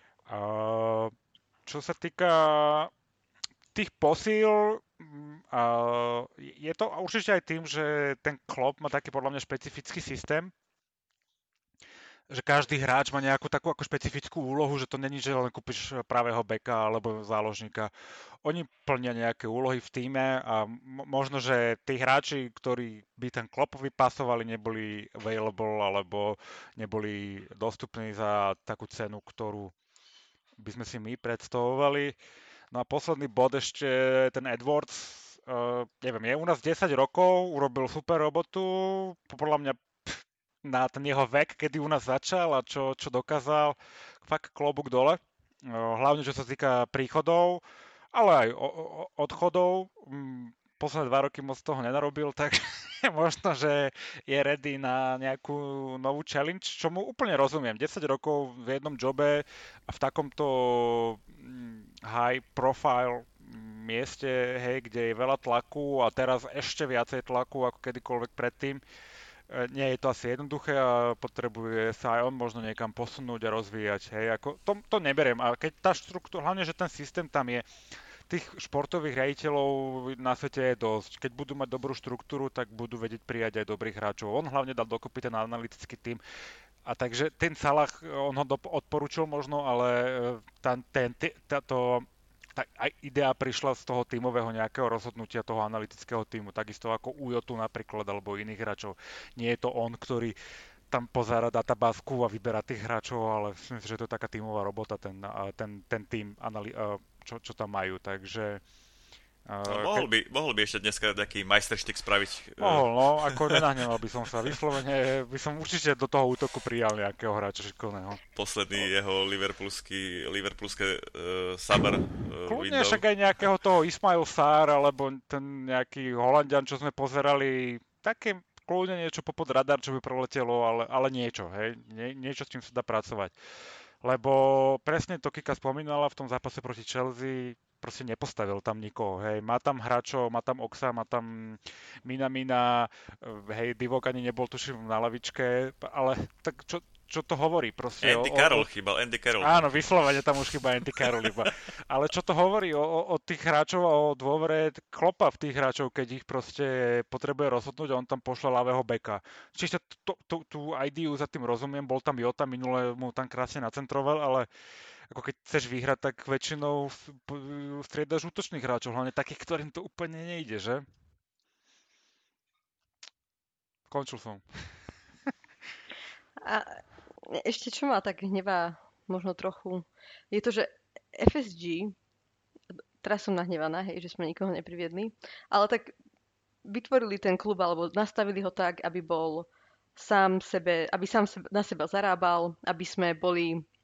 A čo sa týka tých posíl, a je to určite aj tým, že ten klub má taký podľa mňa špecifický systém, že každý hráč má nejakú takú ako špecifickú úlohu, že to není, že len kúpiš pravého beka alebo záložníka. Oni plnia nejaké úlohy v týme a možno, že tí hráči, ktorí by ten klop vypasovali, neboli available alebo neboli dostupní za takú cenu, ktorú by sme si my predstavovali. No a posledný bod ešte, ten Edwards, Uh, neviem, je u nás 10 rokov, urobil super robotu, podľa mňa na ten jeho vek, kedy u nás začal a čo, čo dokázal, fakt klobúk dole. Hlavne čo sa týka príchodov, ale aj odchodov. Mm, posledné dva roky moc toho nenarobil, tak možno, že je ready na nejakú novú challenge, čo mu úplne rozumiem. 10 rokov v jednom jobe a v takomto mm, high profile mieste, hej, kde je veľa tlaku a teraz ešte viacej tlaku ako kedykoľvek predtým. E, nie je to asi jednoduché a potrebuje sa aj on možno niekam posunúť a rozvíjať. Hej, ako, to, to neberiem, ale keď tá štruktúra, hlavne, že ten systém tam je, tých športových riaditeľov na svete je dosť. Keď budú mať dobrú štruktúru, tak budú vedieť prijať aj dobrých hráčov. On hlavne dal dokopy ten analytický tým. A takže ten Salah, on ho odporúčil možno, ale e, ten, ten, táto tá idea prišla z toho tímového nejakého rozhodnutia toho analytického týmu, takisto ako Ujotu napríklad, alebo iných hráčov. Nie je to on, ktorý tam pozára databázku a vyberá tých hráčov, ale myslím si, že to je taká tímová robota, ten, ten, ten tým, čo, čo tam majú. Takže No, mohol, by, mohol by ešte dneska taký majsterštik spraviť. E, mohol, no, ako nenahneval by som sa. Vyslovene by som určite do toho útoku prijal nejakého hráča šikovného. Posledný no. jeho liverpoolský, liverpoolské uh, summer uh, Kľudne však aj nejakého toho Ismail Sár, alebo ten nejaký Holandian, čo sme pozerali, také kľudne niečo popod radar, čo by preletelo, ale, ale niečo, hej, Nie, niečo, s čím sa dá pracovať. Lebo presne to Kika spomínala v tom zápase proti Chelsea, proste nepostavil tam nikoho, hej. Má tam hráčov, má tam Oxa, má tam Mina Mina, hej, Divok ani nebol tuším na lavičke, ale tak čo, čo to hovorí proste Andy o, Carroll o, chýbal, Andy Carroll. Áno, vyslovene tam už chýba Andy Carroll iba. Ale čo to hovorí o, o, o tých hráčov a o dôvere klopa v tých hráčov, keď ich proste potrebuje rozhodnúť a on tam pošle ľavého beka. Čiže tú ideu za tým rozumiem, bol tam Jota, minule mu tam krásne nacentroval, ale ako keď chceš vyhrať, tak väčšinou striedaš útočných hráčov, hlavne takých, ktorým to úplne nejde, že? Končil som. A ešte čo ma tak hnevá možno trochu, je to, že FSG, teraz som nahnevaná, hej, že sme nikoho nepriviedli, ale tak vytvorili ten klub, alebo nastavili ho tak, aby bol sám sebe, aby sám sebe, na seba zarábal, aby sme boli